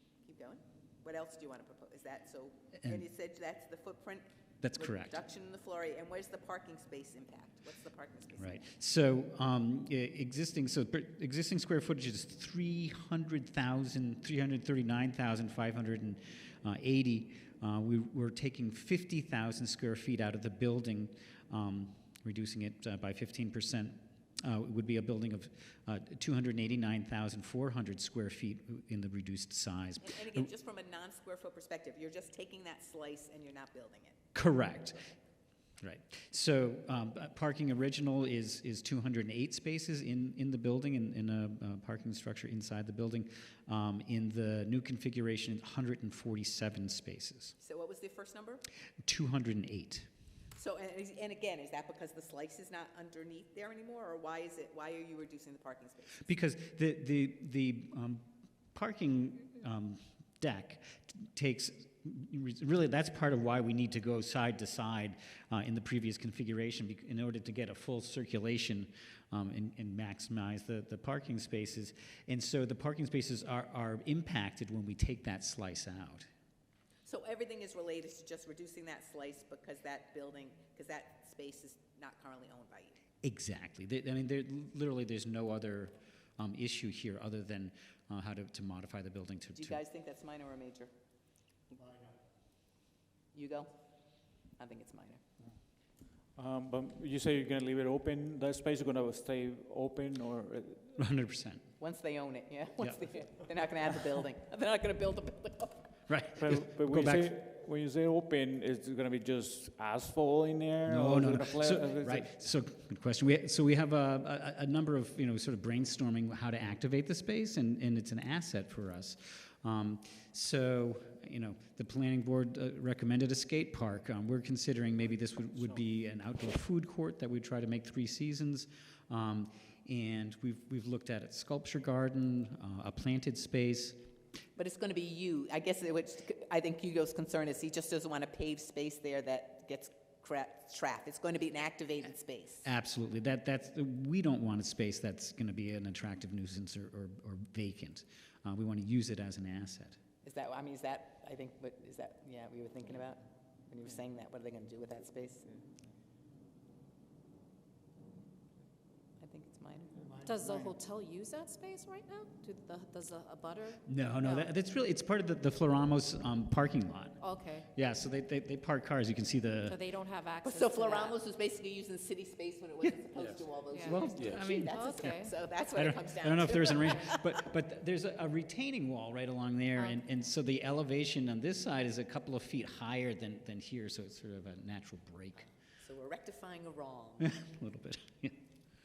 keep going. What else do you want to propose? Is that, so, And- and you said that's the footprint? That's with correct. Reduction in the floor area, and where's the parking space impact? What's the parking space? Right. impact? So um, e- existing so per- existing square footage is 300,000 339,580. Uh, we, we're taking 50,000 square feet out of the building, um, reducing it uh, by 15%. Uh, it would be a building of uh, 289,400 square feet in the reduced size. And- And again, just from a non-square foot perspective, you're just taking that slice and you're not building it. Correct. Right. So um, uh, parking original is, is 208 spaces in, in the building, in, in a uh, parking structure inside the building. Um, in the new configuration, 147 spaces. So what was the first number? 208. So, and, is- and again, is that because the slice is not underneath there anymore, or why is it, why are you reducing the parking space? Because the, the, the um, parking um, deck t- takes, really, that's part of why we need to go side to side uh, in the previous configuration bec- in order to get a full circulation um, and, and maximize the, the parking spaces. And so the parking spaces are, are impacted when we take that slice out. So everything is related to just reducing that slice because that building, because that space is not currently owned by you. Exactly. There- I mean, there, literally, there's no other um, issue here other than uh, how to, to modify the building to, Do you to guys think that's minor or major? Minor. You go? I think it's minor. Um, but you say you're gonna leave it open, that space is gonna stay open or, uh, 100%. Once they own it, yeah? Once they- They're not gonna add the building. They're not gonna build the building up. Right. but, but Go when you back. say, when you say open, is it gonna be just asphalt in there? No, or uh, no, is it no. gonna fla- is So, it- right. So, good question. We, so we have a, a, a number of, you know, sort of brainstorming how to activate the space, and, and it's an asset for us. Um, so, you know, the planning board uh, recommended a skate park. Um, we're considering maybe this would, would be an outdoor food court that we try to make three seasons. Um, and we've, we've looked at a sculpture garden, uh, a planted space. But it's gonna be you, I guess, it- which, I think Hugo's concern is he just doesn't want a paved space there that gets cra- trapped. It's gonna be an activated space. Absolutely. That, that's, we don't want a space that's going to be an attractive nuisance or, or, or vacant. Uh, we want to use it as an asset. Is that, I mean, is that, I think, what, is that, yeah, we were thinking about? When you were saying that, what are they gonna do with that space? I think it's minor. Does the hotel use that space right now? Do the, does the a butter? No, no, No. that, that's really, it's part of the, the Floramos um, parking lot. Okay, Yeah, so they, they, they park cars. You can see so the. they don't have access to So that? Floramos was basically using city space when it wasn't supposed to all those Yeah. years. Well, Yeah. I mean, That's a- Okay. So that's I what don't, it comes I down to. don't know if there's an range, but, but there's a, a retaining wall right along there. Oh. And, and so the elevation on this side is a couple of feet higher than, than here, so it's sort of a natural break So we're rectifying a wrong. a little bit. Yeah.